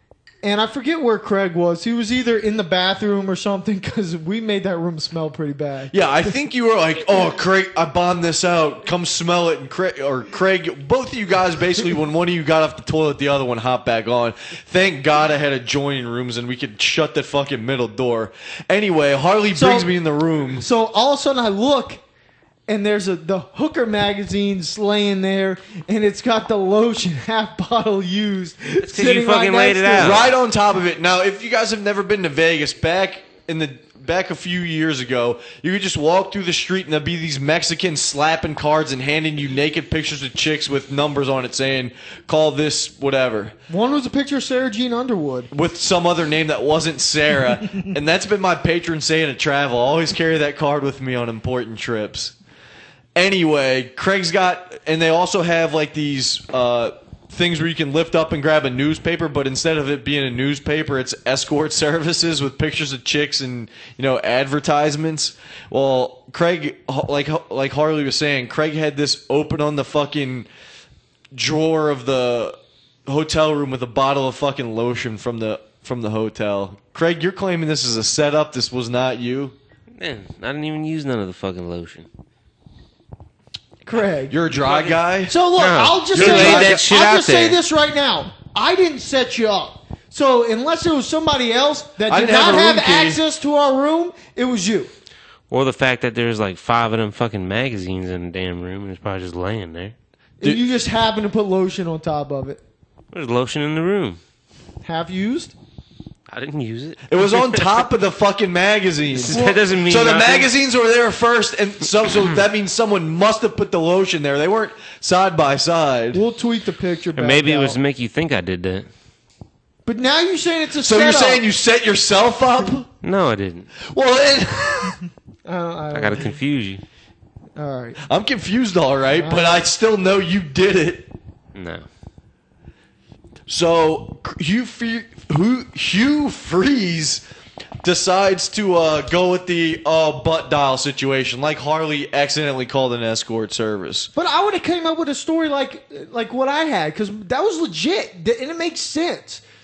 and I forget where Craig was. He was either in the bathroom or something because we made that room smell pretty bad. Yeah, I think you were like, "Oh, Craig, I bombed this out. Come smell it." And Craig, or Craig, both of you guys basically, when one of you got off the toilet, the other one hopped back on. Thank God I had adjoining rooms and we could shut the fucking middle door. Anyway, Harley So- brings me in the room. So all of a sudden I look, and there's a the hooker magazine's laying there, and it's got the lotion half bottle used. It's 'cause you fucking laid it out. right on top of it. Now, if you guys have never been to Vegas, back in the back a few years ago, you could just walk through the street and there'd be these Mexicans slapping cards and handing you naked pictures of chicks with numbers on it saying, "Call this whatever." One was a picture of Sarah Jean Underwood. with some other name that wasn't Sarah, and that's been my patron saying at travel. I always carry that card with me on important trips. Anyway, Craig's got, and they also have like these uh, things where you can lift up and grab a newspaper, but instead of it being a newspaper, it's escort services with pictures of chicks and you know advertisements. Well, Craig, like like Harley was saying, Craig had this open on the fucking drawer of the hotel room with a bottle of fucking lotion from the from the hotel. Craig, you're claiming this is a setup. This was not you. Man, I didn't even use none of the fucking lotion. Craig. You're a dry guy. So look, No, I'll just you say laid this. that shit I'll out just say there. this right now. I didn't set you up. So unless it was somebody else that I did didn't not have a room have key. access to our room, it was you. Or the fact that there's like five of them fucking magazines in the damn room and it's probably just laying there. Dude. you just happen to put lotion on top of it. There's lotion in the room. Half used? I didn't use it. It was on top of the fucking magazines. that doesn't mean So the nothing. magazines were there first, and so, so that means someone must have put the lotion there. They weren't side by side. We'll tweet the picture. Or Back maybe it out. was to make you think I did that. But now you're saying it's a So you're setup. saying you set yourself up? No, I didn't. Well, then I don't- I I don't- gotta confuse you. All right. I'm confused, all right, but I still know you did it. No. So Hugh, Fe- who, Hugh Freeze decides to uh, go with the uh, butt dial situation, like Harley accidentally called an escort service. But I would have came up with a story like like what I had because that was legit Th- and it makes sense.